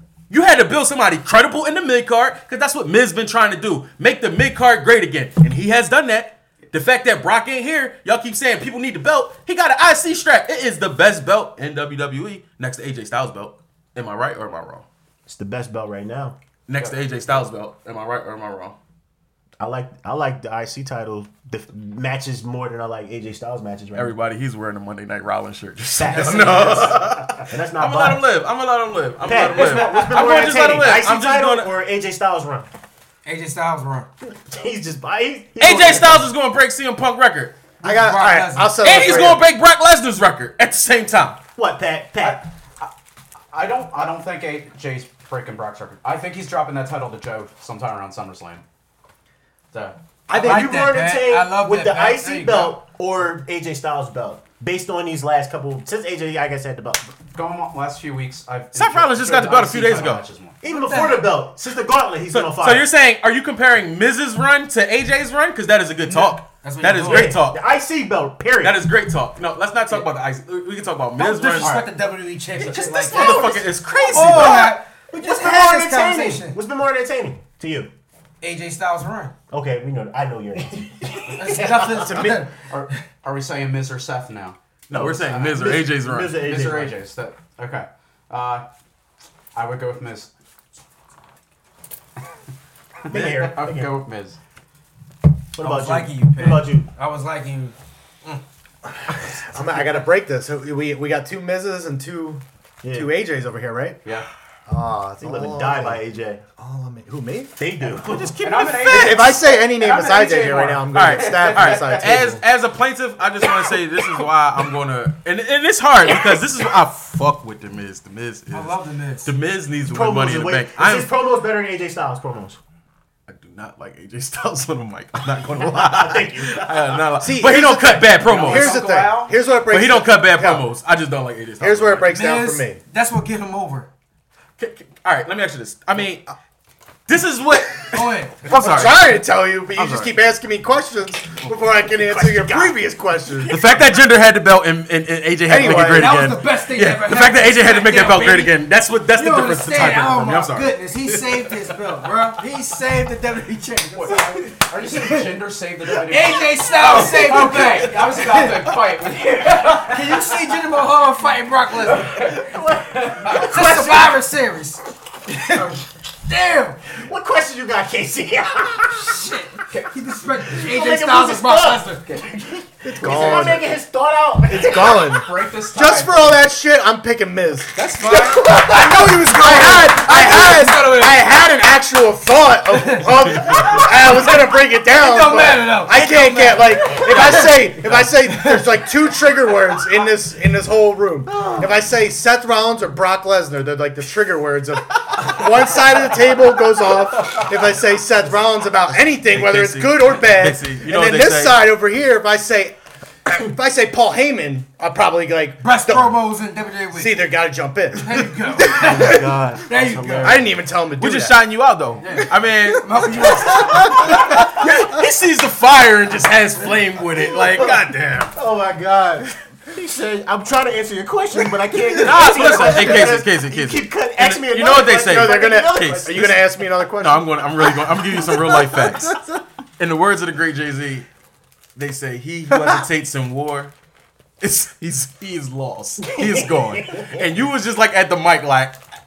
You had to build somebody credible in the mid card because that's what Miz been trying to do. Make the mid card great again. And he has done that. The fact that Brock ain't here, y'all keep saying people need the belt. He got an IC strap. It is the best belt in WWE next to AJ Styles belt. Am I right or am I wrong? It's the best belt right now. Next to AJ Styles belt. Am I right or am I wrong? I like I like the IC title the f- matches more than I like AJ Styles matches right Everybody, he's wearing a Monday Night Rollins shirt. Just now. I'm Facts. Yes. and that's not gonna let him biased. live. I'm gonna let him live. I'm Pat, gonna let what's him been- live. what's been I'm more gonna just let him entertaining, live. IC I'm just title gonna. or AJ Styles run? AJ Styles run. He's just biased. He's AJ gonna- Styles is gonna break CM Punk record. I got. All right. I'll settle And this he's right going to here. break Brock Lesnar's record at the same time. What, Pat? Pat? I don't I don't think AJ's breaking Brock's record. I think he's dropping that title to Joe sometime around SummerSlam. So I think like you that, run a Pat. I team love with that, the Pat. There IC you belt or AJ Styles belt. based on these last couple since AJ, I guess, had the belt. Going on last few weeks, I've. Seth Rollins just got the belt a few days ago. Even before the belt, since the gauntlet, he's been So, on fire. so you're saying, are you comparing Miz's run to AJ's run? Because that is a good talk. that's what that you're is doing. great talk. The IC belt, period. That is great talk. No, let's not talk about the ice. We can talk about Miz Don't run. disrespect the E WWE championship. Just like this that. motherfucker is crazy, Oh, bro. like, we What's just been more had this entertaining? conversation. What's been more entertaining to you? AJ Styles run. Okay, we know. I know your answer. That's nothing to me. Are, are we saying Miz or Seth now? Uh, No, we're saying Miz or AJ's run. Miz or AJ. Miz or AJ's? That, okay. Uh, I would go with Miz. Big hair. I Big would hair. go with Miz. What I was about liking you? you, What about you? I was liking you. I'm, I gotta break this. We we got two Miz's and two Yeah. two AJ's over here, right? Yeah. Ah, it's You all live and on die me. by AJ. All on me. Who me? They do. Just keep And it I'm an fair. AJ. If I say any name I'm an besides AJ AJ right Mark. now, I'm gonna get stabbed from the side As table. as a plaintiff, I just want to say this is why I'm gonna and, and it's hard because this is why I fuck with the Miz. The Miz is I love the Miz. the Miz needs to win promos money in is the way- bank. Is I, his am, promos better than AJ Styles promos? I do not like AJ Styles on the mic. I'm not gonna lie. Thank you. I am not li- See, but he here's don't the cut bad promos. Here's the Uncle thing. Al? Here's where it breaks. but he don't cut bad Yeah. promos. I just don't like AJ Styles. Here's on where the it mic. breaks down for Miz, me. that's what get him over. K- k- All right, let me ask you this. I mean, this is what. Go ahead. I'm I'm sorry. trying to tell you, but you I'm just sorry. keep asking me questions before I can answer your previous question. The fact that Gender had the belt and, and, and AJ had to make Anyway, it great that was again. the best thing Yeah, ever the fact that happened. AJ had to make that belt Goddamn, great baby. again. That's what. That's You the difference. The understand? tiebreaker Oh for me. my I'm sorry. goodness, he saved his belt, bro. He saved the WWE championship. Are you saying gender saved the WWE? AJ Styles saved the belt. Okay, I was about to fight with you. Can you see Jinder Mahal fighting Brock Lesnar? It's a Survivor Series. Damn! What question you got, Casey? Shit! He disrespected make him AJ lose Styles his and Brock thought. Lesnar. It's I'm gone. making his thought out. It's gone. Break this time. Just for all that shit, I'm picking Miz. That's fine. I know he was. I had, I had, I had an actual thought of. of I was gonna break it down. It don't but matter, though. I can't get like if I say if I say there's like two trigger words in this in this whole room. Oh. If I say Seth Rollins or Brock Lesnar, they're like the trigger words of. One side of the table goes off if I say Seth Rollins about anything, whether it's Casey, good or bad. Casey, you know and what then they this say. side over here, if I say if I say Paul Heyman, I'll probably like Best don't- promos in WWE. See, they gotta jump in. there you go. God. There you go. I didn't even tell him to do We just that. shouting you out though. I mean, Malcolm, you lost. he sees the fire and just has flame with it. Like, goddamn. Oh my God. He said, "I'm trying to answer your question, but I can't." Get Nah, answer your listen, question hey, Casey, because Casey, You Casey. keep cutting. Ask You me know- you another know what they question, say. No, they're fucking gonna. another Case, question. Are you gonna ask me another question? No, I'm going. to I'm really going. I'm gonna give you some real life facts. In the words of the great Jay Z, they say he who hesitates in war, is he's he is lost. He is gone. And you was just like at the mic, like,